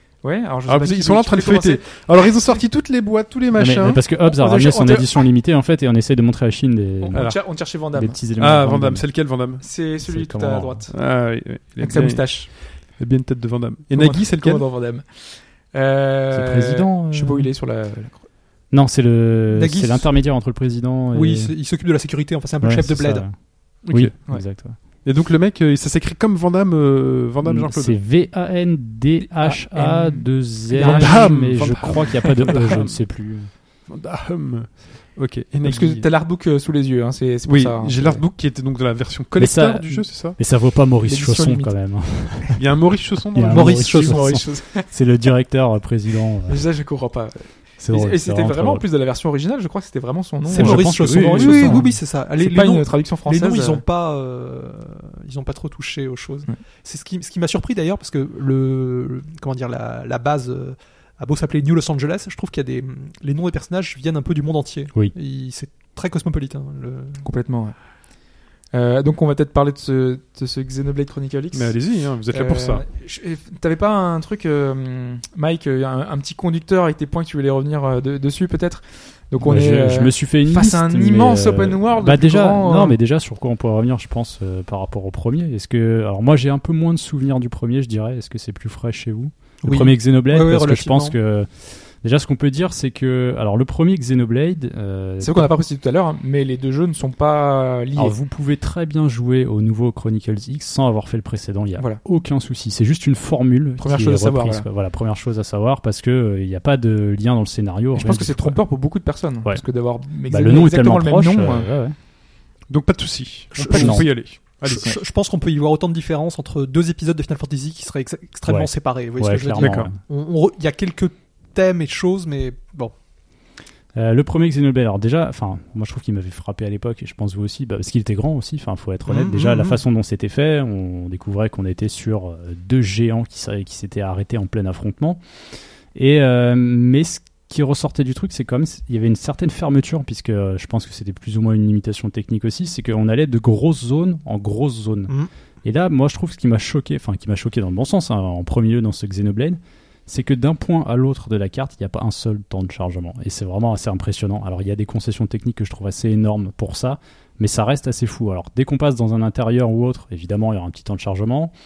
Ouais, alors je sais Alors, pas Ah, ils si sont là en tu train de voulais feuilleter. Alors, ils ont sorti toutes les boîtes, tous les Non, mais- machins. mais parce que Hobbs On a t'a- ramené on son t'a- édition limitée en fait et on essaye de montrer à Chine des, On, on Voilà. cher- on cherchait Van des Damme. petits éléments. Ah, de Van Damme, Damme. c'est lequel Van Damme C'est celui C'est tout à comment- droite. Ah oui, oui. Il a Avec sa bien- moustache. il a bien une tête de Van Damme. Et Nagui, c'est lequel Commandant Van Damme. Euh, C'est le président, Je sais pas où euh, il est sur la. la- Non, c'est le, Nagis. c'est l'intermédiaire entre le président. Et... Oui, c'est- il s'occupe de la sécurité, enfin, c'est un peu Ouais, le chef de c'est Blade. ça, ouais. Ok. Oui, Ouais. exact. ouais. Et donc, le mec, euh, ça s'écrit comme Van Damme, euh, Van Damme Jean-Claude. Mm, C'est V A N D H A 2 Z. Van Damme, Mais Van je Damme. crois qu'il n'y a pas de Van E, je Damme. ne sais plus. Van Damme. Ok. Et Parce Nagui. que t'as l'artbook euh, sous les yeux, hein, c'est c'est pour Oui, ça. hein. j'ai l'artbook qui était donc dans la version collector du jeu, c'est ça Mais ça euh, vaut pas Maurice L'édition Chausson limitée. quand même. hein. Il y a un Maurice Chausson dans Il y a le un jeu. Maurice Excuse-moi, Chausson. Maurice Chausson. C'est le directeur euh, président. ouais. Ça, je comprends pas. C'est Et- drôle, et c'est c'était très vraiment en drôle. plus de la version originale, je crois que c'était vraiment son nom. C'est Je Euh, Maurice pense que Chausson. oui, Oui, Maurice oui, Chausson, oui, hein. oui, c'est ça. Les, C'est les pas noms, une traduction les française. noms, ils euh, ont pas, euh, ils ont pas trop touché aux choses. Ouais. C'est ce qui, ce qui m'a surpris d'ailleurs parce que le, comment dire, la, la base euh, a beau s'appeler New Los Angeles, je trouve qu'il y a des, les noms des personnages viennent un peu du monde entier. Oui. Il- C'est très cosmopolitain. Le... Complètement, ouais. Euh, donc on va peut-être parler de ce, de ce Xenoblade Chronicle X. Mais allez-y, hein, vous êtes là pour Euh, ça. je- et T'avais pas un truc, euh, Mike, euh, un, un petit conducteur avec tes points que tu voulais revenir euh, de- dessus peut-être Donc on Bah, est. je, euh, je me suis fait une face liste, à un mais, immense euh, open world Bah plus déjà, grand, euh. non, mais déjà sur quoi on pourrait revenir, je pense, euh, par rapport au premier. Est-ce que, alors moi j'ai un peu moins de souvenirs du premier, je dirais. Est-ce que c'est plus frais chez vous Le Oui. premier Xenoblade, Ouais, ouais, parce que je pense relativement. que déjà ce qu'on peut dire, c'est que, alors le premier Xenoblade, euh, C'est vrai qu'on n'a pas précisé tout à l'heure, hein, mais les deux jeux ne sont pas liés. alors vous pouvez très bien jouer au nouveau Chronicles X sans avoir fait le précédent. Il y a Voilà. aucun souci. C'est juste une formule. Première qui chose est à savoir, reprise, voilà. quoi. première chose à savoir parce que euh, il n'y a pas de lien dans le scénario. Et je rien pense que du c'est tout, quoi. trompeur pour beaucoup de personnes. Parce que d'avoir Bah, le nom est tellement exactement le proche. même nom. euh, euh, ouais, ouais. Donc pas de souci. Je- On peut- je- on peut y aller. Ah, Allez. Je, je- je pense qu'on peut y voir autant de différence entre deux épisodes de Final Fantasy qui seraient ex- extrêmement Ouais. séparés. Vous voyez ce Ouais, que je veux dire clairement, D'accord. ouais. On- on re- Il y a quelques thèmes et choses, mais bon. Euh, le premier Xenoblade, alors déjà, enfin, moi je trouve qu'il m'avait frappé à l'époque, et je pense vous aussi, bah, parce qu'il était grand aussi, enfin, faut être honnête. Mhm, déjà, la mhm. façon dont c'était fait, on découvrait qu'on était sur euh, deux géants qui, s'a- qui s'étaient arrêtés en plein affrontement. Et, euh, mais ce qui ressortait du truc, c'est quand même, il y avait une certaine fermeture, puisque euh, je pense que c'était plus ou moins une limitation technique aussi, c'est qu'on allait de grosses zones en grosses zones. Mhm. Et là, moi, je trouve ce qui m'a choqué, enfin, qui m'a choqué dans le bon sens, hein, en premier lieu dans ce Xenoblade, c'est que d'un point à l'autre de la carte, il n'y a pas un seul temps de chargement. Et c'est vraiment assez impressionnant. Alors, il y a des concessions techniques que je trouve assez énormes pour ça, mais ça reste assez fou. Alors, dès qu'on passe dans un intérieur ou autre, évidemment, il y aura un petit temps de chargement.